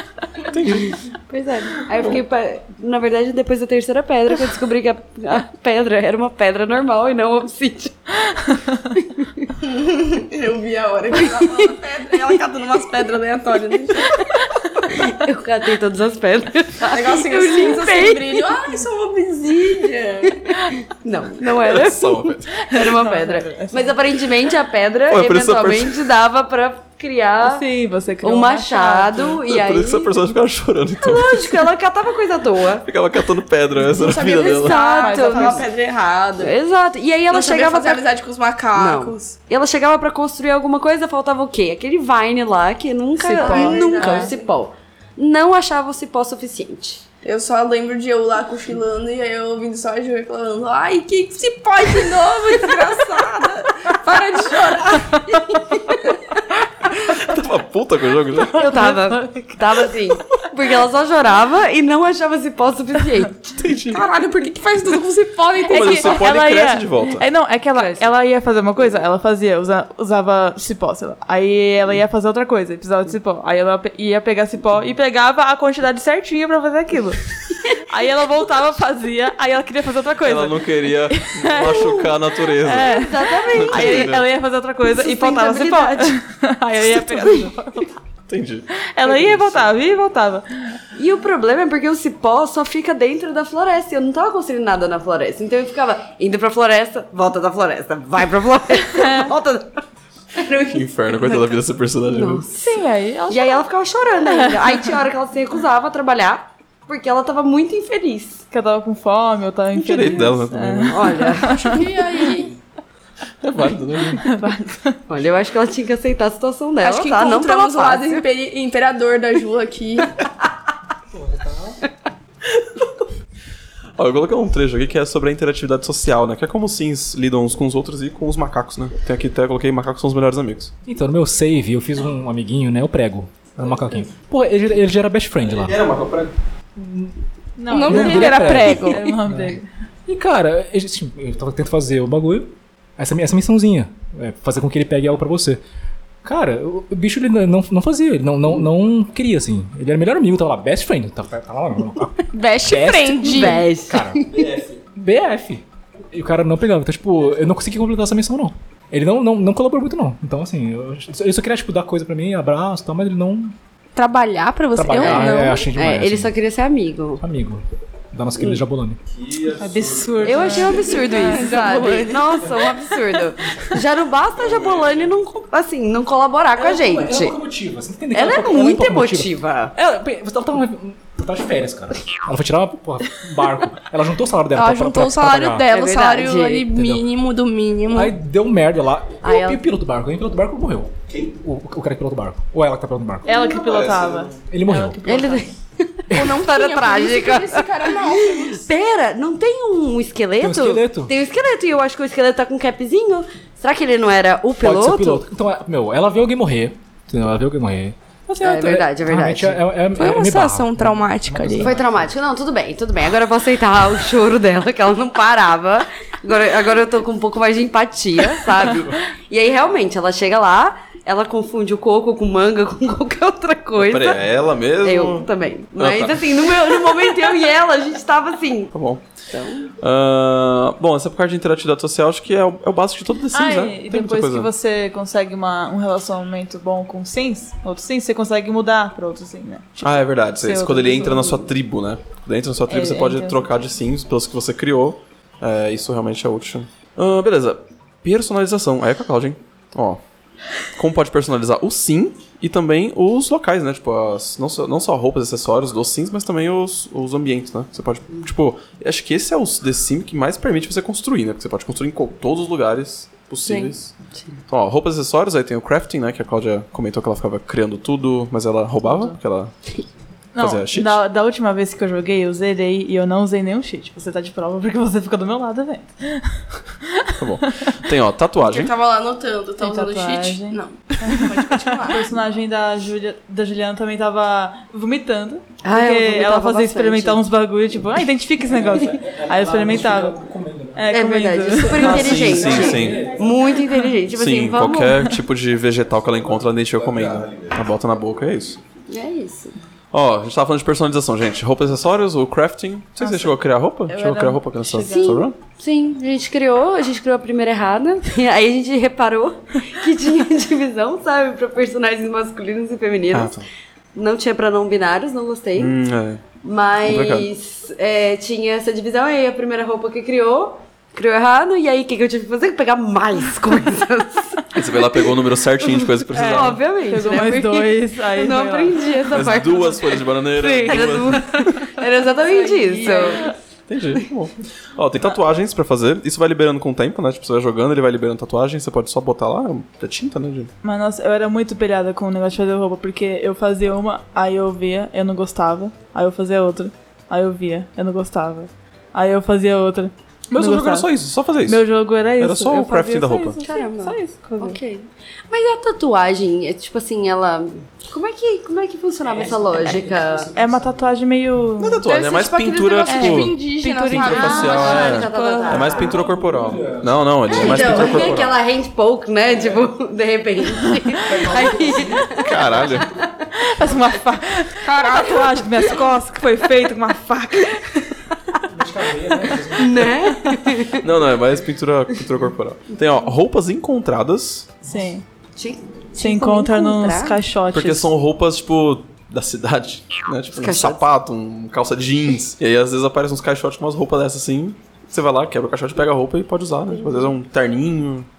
Pois é. Aí eu fiquei. pa- Na verdade, depois da terceira pedra, que eu descobri que a, a pedra era uma pedra normal e não obsidian. Eu vi a hora que ela tava na pedra e ela catando umas pedras aleatórias. Né? Eu catei todas as pedras. Negocinho Eu cinza limpei. sem brilho. Ah, isso é uma obsidian. Não, não era. Olha só, velho. Era uma pedra. Mas aparentemente a pedra Ué, por isso a eventualmente dava pra criar Sim, você criou um machado. E Por aí. isso que a personagem ficava chorando, então. Lógico, ela catava coisa à toa. Ficava catando pedra, essa Não era a sabia vida dela. pescar, Exato, ela tava mas- na pedra errada. Exato. E aí ela Não sabia chegava fazer pra amizade com os macacos. E ela chegava pra construir alguma coisa, faltava o quê? Aquele vine lá que nunca, Cipó. nunca, Verdade. o cipó. Não achava o cipó suficiente. Eu só lembro de eu lá cochilando e aí eu ouvindo só a Ju reclamando. Ai, que se pode de novo, desgraçada. Para de chorar. Tava puta com o jogo né? já. Eu tava, tava assim, porque ela só chorava e não achava cipó suficiente. Entendi. Caralho, por que, que faz tudo com cipó? Nem Mas tem o que... cipó ele cresce de volta. É, não, é que ela, ela ia fazer uma coisa, ela fazia, usa- usava cipó, sei lá. Aí ela ia fazer outra coisa, e precisava de cipó. Aí ela pe- ia pegar cipó e pegava a quantidade certinha pra fazer aquilo. aí ela voltava, fazia, aí ela queria fazer outra coisa. Ela não queria machucar a natureza. Exatamente. Aí ela ia fazer outra coisa e faltava cipó. aí ela ia pegar cipó. Entendi. Ela ia e voltava, ia e voltava. E o problema é porque o cipó só fica dentro da floresta. e Eu não tava construindo nada na floresta. Então eu ficava indo pra floresta, volta da floresta, vai pra floresta, volta da... Que inferno, coitada da vida dessa personagem. viu? Sim, aí ela E aí ela ficava chorando ainda. Aí tinha hora que ela se recusava a trabalhar, porque ela tava muito infeliz. que eu tava com fome, eu tava Direito infeliz. dela né, também, né? Olha, E aí? É válido, né? Olha, eu acho que ela tinha que aceitar a situação dela, Acho que tá? Não tava encontramos o lado fácil. imperi- imperador da Ju aqui. Ó, eu coloquei um trecho aqui que é sobre a interatividade social, né? Que é como os sims lidam uns com os outros e com os macacos, né? Tem aqui até, eu coloquei macacos são os melhores amigos. Então, no meu save, eu fiz um amiguinho, né? Eu prego. Era um macaquinho. Pô, ele, ele já era best friend lá. Era macaco prego? Não, o não, nome não, dele era não, Prego. era o nome dele. E, cara, eu, assim, eu tava tentando fazer o bagulho, essa, essa missãozinha, é, fazer com que ele pegue algo pra você. Cara, o, o bicho ele não, não fazia, ele não, não, não queria, assim. Ele era o melhor amigo, tava lá, best friend. Tava, tava lá, Best Best friend. Best. BF. E o cara não pegava. Então, tipo, eu não consegui completar essa missão, não. Ele não, não, não colaborou muito, não. Então, assim, eu, ele só queria, tipo, dar coisa pra mim, abraço e tal, mas ele não. Trabalhar pra você? Trabalhar, eu não. é, achei demais. É, ele assim. só queria ser amigo. Amigo. Da nossa querida Jabolani. Absurdo. Eu achei um absurdo isso, sabe? Nossa, um absurdo. Já não basta a Jabolani não, co- assim, não colaborar com a gente. emotiva, é você entende Ela é muito emotiva. Ela, bem, É, ela tava, ela tava de férias, cara. Ela foi tirar porra, um barco. Ela juntou o salário dela Ela pra- pra- juntou pra- o salário pra pagar. dela, É o salário verdade. ali mínimo do mínimo. Aí deu merda lá. E Aí o- ela- E o piloto do barco? Hein? O piloto do barco morreu. Quem? O, o cara que pilota o barco. Ou ela que tá pilotando o barco. Ela que pilotava. Ele morreu. Ele... Ou não História tinha, por isso que trágica. Esse cara não. Pera, não tem um esqueleto? Tem um esqueleto. Tem um esqueleto e eu acho que o esqueleto tá com um capzinho. Será que ele não era o Pode piloto? ser piloto. Então, é- meu, ela viu alguém morrer. Entendeu? Ela viu alguém morrer. Tá certo, verdade, é verdade. realmente É, um- é, é, Foi é, uma me barra. situação traumática ali. Foi traumático? Não, tudo bem, tudo bem. Agora eu vou aceitar o choro dela, que ela não parava. Agora, agora eu tô com um pouco mais de empatia, sabe? E aí, realmente, ela chega lá, ela confunde o coco com manga, com qualquer outra coisa. Peraí, é ela mesmo? Eu também. Mas Ah, tá. assim, no, meu, no momento eu e ela, a gente tava assim. Tá bom. Ah, bom, essa parte de interatividade social acho que é o, é o básico de todo The Sims, Ah, né? e Tem muita depois que coisa. você consegue uma- um relacionamento bom com sims, outro sims, você consegue mudar pra outro sim, né? Ah, é verdade. Você, Seu- quando ele entra na sua tribo, né? Quando ele entra na sua tribo, É, você pode entra- trocar de sims pelos que você criou. É, isso realmente é útil. Ah, beleza. Personalização. Aí é com a Cláudia, hein? Ó. Como pode personalizar o sim e também os locais, né? Tipo, as, não, só, não só roupas, acessórios dos sims, mas também os, os ambientes, né? Você pode, tipo... Acho que esse é o The Sim que mais permite você construir, né? Porque você pode construir em co- todos os lugares possíveis. Então, ó, roupas e acessórios, aí tem o crafting, né? Que a Cláudia comentou que ela ficava criando tudo, mas ela roubava, porque ela Não, Fazer a cheat? da, da última vez que eu joguei, eu zerei e eu não usei nenhum cheat. Você tá de prova porque você fica do meu lado, velho. Tá bom. Tem, ó, Eu tatuagem. tava lá anotando, tá Tem usando cheat? tatuagem. Não. Pode Ah. A continuar. personagem da, Julia, da Juliana também tava vomitando. Ah, eu porque vomitava ela fazia bastante. experimentar uns bagulho, tipo, ah, identifica esse negócio. Aí eu experimentava. É comendo. verdade, super Ah, inteligente. Sim, sim, sim. Muito inteligente. Tipo sim, assim, vamos. qualquer tipo de vegetal que ela encontra, ela identifica comendo. Ela bota na boca, é isso. É isso. Ó, a gente tava falando de personalização, gente. Roupas e acessórios, o crafting. Não sei se você chegou a criar roupa. Chegou a era- criar roupa aqui nessa Sim. nessa run? Sim, a gente criou, a gente criou a primeira errada. E aí a gente reparou que tinha divisão, sabe? Pra personagens masculinos e femininos. Ah, tá. Não tinha pra não binários, não gostei. Hum, é. Mas é, tinha essa divisão, aí a primeira roupa que criou, criou errado, e aí o que, que eu tive que fazer? Pegar mais coisas. Esse lá pegou o número certinho de coisas É, que precisava. Obviamente. É. Pegou né? mais Porque dois, aí Eu não foi lá. aprendi essa Mas parte. duas folhas de bananeira. Sim, Era, duas- duas. Era exatamente isso. Entendi. tá Bom. Ó, tem tatuagens pra fazer. Isso vai liberando com o tempo, né? Tipo, você vai jogando, ele vai liberando tatuagem. Você pode só botar lá. É tinta, né, gente? Mas nossa, eu era muito pelhada com o negócio de fazer roupa, porque eu fazia uma, aí eu via, eu não gostava. Aí eu fazia outra, aí eu via, eu não gostava. Aí eu fazia outra. Meu não jogo era gostava. só isso, só fazer isso. Meu jogo era isso. Era só eu o crafting fazia da só roupa. isso, Caramba. Só isso. que eu fazia. Ok. Mas a tatuagem, é tipo assim, ela. Como é que, como é que funcionava essa lógica? É uma tatuagem meio. Não é né? tatuagem, é Deve ser mais tipo aqueles pintura, negócios, tipo. tipo indígena, pintura sabe? indígena facial, Ah, é. É mais pintura corporal. Não, não, ele é mais Então, pintura tem corporal. aquela hand poke, né? Tipo, de repente. Aí, Caralho. Parece uma faca. Caralho. tatuagem das minhas costas que foi feita com uma faca. né? Não, não, é mais pintura, pintura corporal. Tem, ó, roupas encontradas, Sim. Tinha- Você encontra como nos encontrar? caixotes. porque são roupas, tipo, da cidade, né? Tipo, um Caixotes. sapato, um calça jeans. E aí, às vezes, aparecem uns caixotes com umas roupas dessas assim. Você vai lá, quebra o caixote, pega a roupa e pode usar, né? Tipo, às vezes é um terninho,